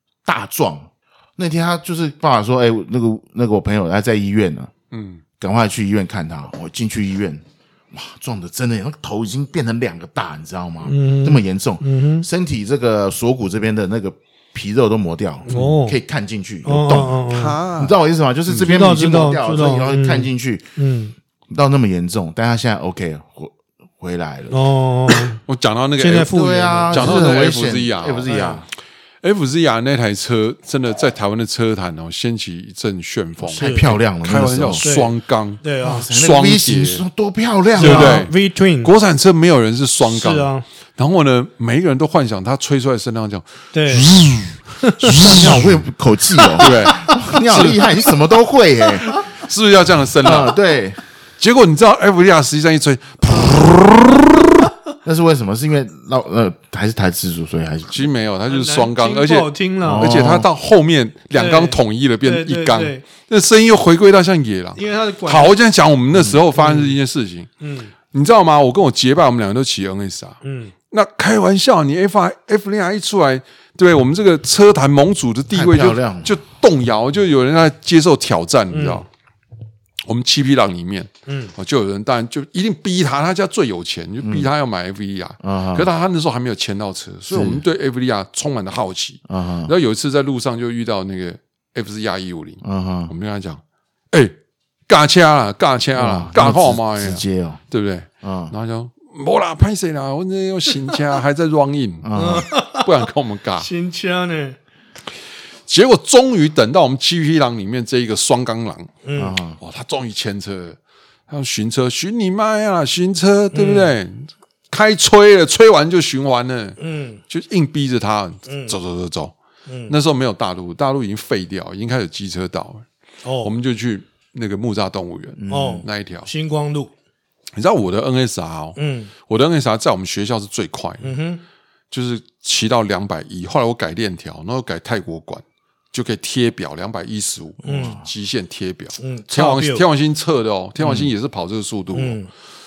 大撞。那天他就是爸爸说，哎、那个那个我朋友他在医院呢，嗯，赶快去医院看他。我进去医院，哇，撞的真的，那个头已经变成两个大，你知道吗？嗯，这么严重，嗯身体这个锁骨这边的那个皮肉都磨掉，哦可以看进去有哦洞，哦哦，哦哈你知道我意思吗？就是这边知道已经磨知掉道了，知所道以然后嗯看进去、嗯，到那么严重，但他现在 OK 了回回来了。哦，哦 我讲到那个现在 F 复对原了，啊，讲到就是那很个危险 FZR FZR 嗯 FZR 那台车，真的在台湾的车坛哦掀起一阵旋风，太漂亮了，开玩那笑，个时候对双缸，对啊哇，塞，那个双 V 型节是多漂亮啊， 对不对啊？V twin 国产车没有人是双是缸，啊，然后呢，每一个人都幻想它吹出来的声浪这样，对，你好会口技对哦，不对？你好厉害，你什么都会耶，是不是要这样的声 啊，浪？对，结果你知道 FZR 实际上一吹，那是为什么？是因为老呃还是台词组，所以还是其实没有，它就是双缸，难听而且哦不好听了，而且它到后面两缸统一了，变哦对对一缸对，那声音又回归到像野狼。因为它的管好，我现在讲我们那时候发生的一件事情，嗯你知道吗？我跟我结拜，我们两个都骑 NSR，嗯，那开玩笑，你 F I F 零 R 一出来，对我们这个车坛盟主的地位太漂亮了就就动摇，就有人在接受挑战，你知道？我们七匹狼里面，嗯哦，就有人当然就一定逼他，他家最有钱，你就逼他要买 F 一 R，嗯啊哈可是他他那时候还没有签到车，所以我们对 F 一 R 充满了好奇。啊哈然后有一次在路上就遇到那个 F 四 R 一五零，啊哈我，们就跟他讲，哎，尬掐啦，尬掐啦，尬号嘛，哦直接哦，对不对？啊然后就没啦，拍谁啦？我那要新家还在 run in，啊，不然跟我们尬。新枪呢，结果终于等到我们七匹狼里面这一个双钢狼，嗯，哦，他终于牵车了，他要巡车，巡你妈呀，巡车，对不对？嗯开吹了，吹完就循环了，嗯，就硬逼着他走走走走。那时候没有大陆，大陆已经废掉，已经开始有机车道了。我哦们就去那个木栅动物园哦，那一条。星光路，你知道我的 NSR 哦，嗯我的 NSR 在我们学校是最快的，嗯哼，就是骑到两百一，后来我改链条，然后改泰国管，就可以贴表两百一十五，极限贴表。嗯天王差不多天王星测的哦，天王星也是跑这个速度、哦，嗯